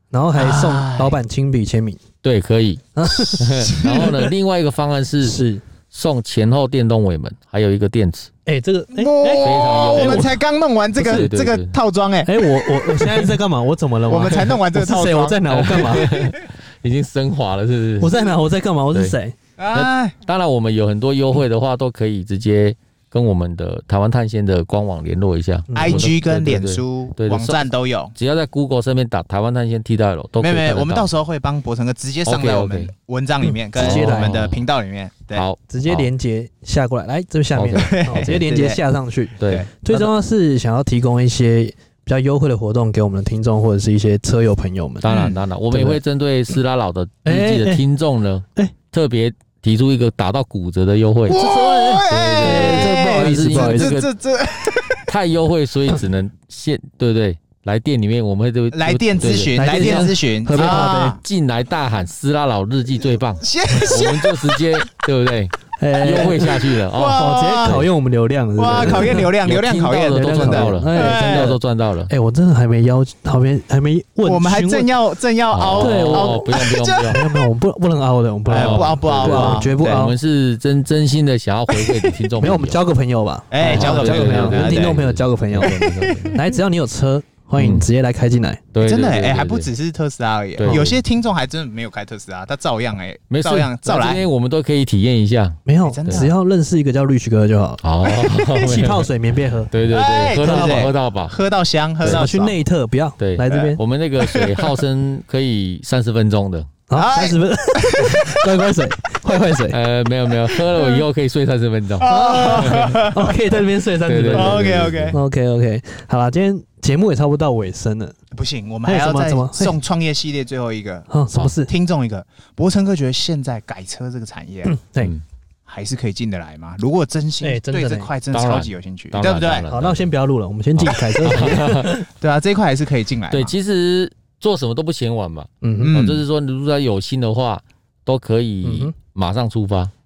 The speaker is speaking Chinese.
然后还送哎老板亲笔签名，对，可以。 然后呢，另外一个方案是是。送前后电动尾门，还有一个电池。哎，这个，哎哇，非常有哦我们我才刚弄完这不个是对这个对对套 装哎，哎，我我我现在在干嘛？我怎么了吗？我们才弄完这我个是套谁？装，我在哪？我干嘛？已经升华了，是不我是？在哪？我在干嘛？我是对谁？哎，当然，我们有很多优惠的话，都可以直接跟我们的台湾探险的官网联络一下。嗯 IG 跟对对对脸书对对网站都有。只要在 Google 上面打“台湾探险 T 大 L” 都可没以有没看有，得我们到时候会帮博成哥直接上在 OK，OK 我们文章里面，跟直接来我们的频道里面。对，好，直接好连接下过来，来这下面，好直接连接下上去。对最重要是想要提供一些比较优惠的活动给我们的听众或者是一些车友朋友们。当然嗯当然，我们也对会针对斯拉老的第一季哎哎的听众呢哎，特别提出一个打到骨折的优惠。嗯哇对对对这不好意思这不好意思这这这太优惠，所以只能现对对来店里面，我们会对这来电咨询，对对来电咨询，喝杯咖啊进来大喊“斯拉老日记最棒谢”， 我们就直接对不对哎优惠下去了哦。哦，直接考验我们流量，是不哇，是？考验流量，流有量听到考验的都赚到了，哎有听到都赚到了。哎，我真的还没邀，还没还没问，我们还正要，要正要熬，对我熬哦，不用 不用不用没，有没有，我们不不能凹的，我们不能哎凹不的，熬不熬对不啊熬，我绝不对凹我们是真真心的想要回馈给听众朋友，没有，我们交个朋友吧，哎，好交个交朋个友朋友，对对跟对听众朋友交个朋友没。错没错没错来，只要你有车，欢迎嗯直接来开进来。对，真的对哎、还不。对对只是特斯拉而已啊对，对有些听众还真的没有开特斯拉，他照样哎、没事照样，照今来，天我们都可以体验一下。没有，哎真的只要认识一个叫 Rich 哥就好。 哦，气泡水免费喝， 对对哎对，喝到对对饱，喝到饱。喝到香，喝什到么去爽内特不要，对来哎这边我们那个水号称可以三十分钟的，好哎三十分，乖乖水，坏坏 水，呃，没有没有，喝了我以后可以睡三十分钟。啊哦，可以在这边睡三十对对分钟。哦 OK 对 OK，对 OK OK，好啦，今天节目也差不多到尾声了。不行，我们还有还要什么再什么嘿送创业系列最后一个啊，什么事？听众一个。博成哥觉得现在改车这个产业啊 对，嗯还是可以进得来吗？如果真心哎真的对这呢块真的当然超级有兴趣，当对然不对当？然好，那我先不要录了，我们先进凯车产业。对啊，这一块还是可以进来嘛。对，其实做什么都不嫌晚嘛。嗯哦，嗯就是说，如果有心的话，都可嗯以哼马上出发。